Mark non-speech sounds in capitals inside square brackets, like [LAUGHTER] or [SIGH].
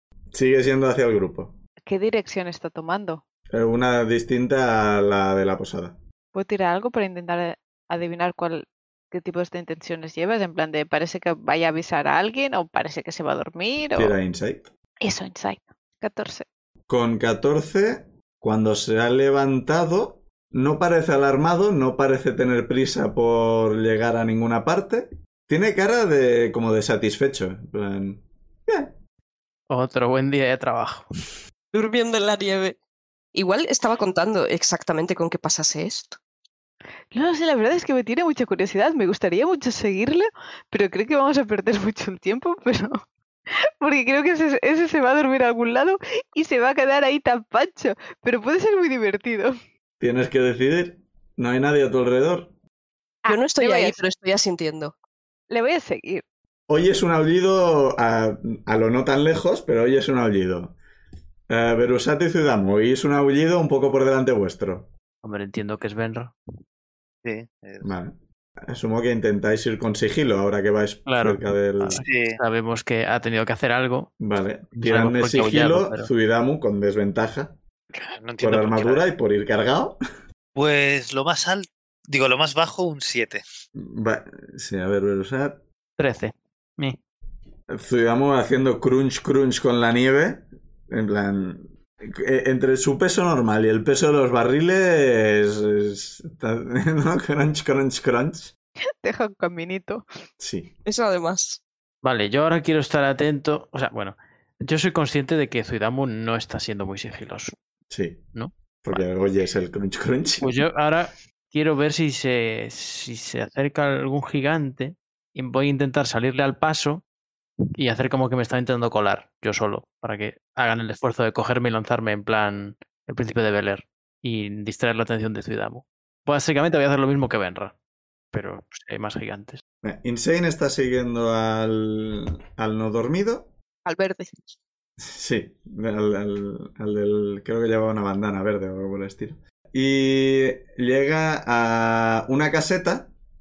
Sigue yendo hacia el grupo. ¿Qué dirección está tomando? Eh, Una distinta a la de la posada. ¿Puedo tirar algo para intentar eh, adivinar cuál, qué tipo de intenciones llevas? En plan de, ¿parece que vaya a avisar a alguien o parece que se va a dormir? O... Tira insight. Eso, insight. 14. Con 14, cuando se ha levantado, no parece alarmado, no parece tener prisa por llegar a ninguna parte. Tiene cara de como de satisfecho. en plan, "Bien". Otro buen día de trabajo. Durmiendo en la nieve. Igual estaba contando exactamente con que pasase esto. No sé, la verdad es que me tiene mucha curiosidad. Me gustaría mucho seguirle, pero creo que vamos a perder [LAUGHS] mucho el tiempo, pero... [LAUGHS] Porque creo que ese, ese se va a dormir a algún lado y se va a quedar ahí tan pancho. Pero puede ser muy divertido. Tienes que decidir. No hay nadie a tu alrededor. Ah, Yo no estoy le voy a ahí, se- pero estoy asintiendo. Le voy a seguir. [LAUGHS] Oyes un aullido a, a lo no tan lejos, pero oyes un aullido. Eh, Berusati y Zuidamu, oís un aullido un poco por delante vuestro. Hombre, entiendo que es Benra. Sí, eh, Vale. Asumo que intentáis ir con sigilo ahora que vais Claro. cerca del... Vale. sí. Sabemos que ha tenido que hacer algo. Vale, No tiradme sabemos por qué sigilo, aullado, pero- Zuidamu con desventaja No por entiendo por qué armadura la- y por ir cargado. Pues lo más alto, digo, lo más bajo, un 7. Va- Sí, a ver, Berusat. 13. Mi. Zuidamu haciendo crunch crunch con la nieve. En plan. e- Entre su peso normal y el peso de los barriles. es- está- ¿no? [LAUGHS] Crunch, crunch, crunch. Deja un caminito. Sí. Eso además. Vale, yo ahora quiero estar atento. O sea, bueno, yo soy consciente de que Zuidamu no está siendo muy sigiloso. Sí. ¿No? Porque oyes el crunch crunch. Pues yo ahora quiero ver si se, si se acerca algún gigante y voy a intentar salirle al paso y hacer como que me está intentando colar yo solo para que hagan el esfuerzo de cogerme y lanzarme en plan el príncipe de Bel Air y distraer la atención de Zuidamu. Básicamente voy a hacer lo mismo que Benra, pero pues, hay más gigantes. Eh, Insane está siguiendo al. al no dormido. Al verde. Sí, al, al- al del. Creo que llevaba una bandana verde o algo por el estilo. Y llega a una caseta.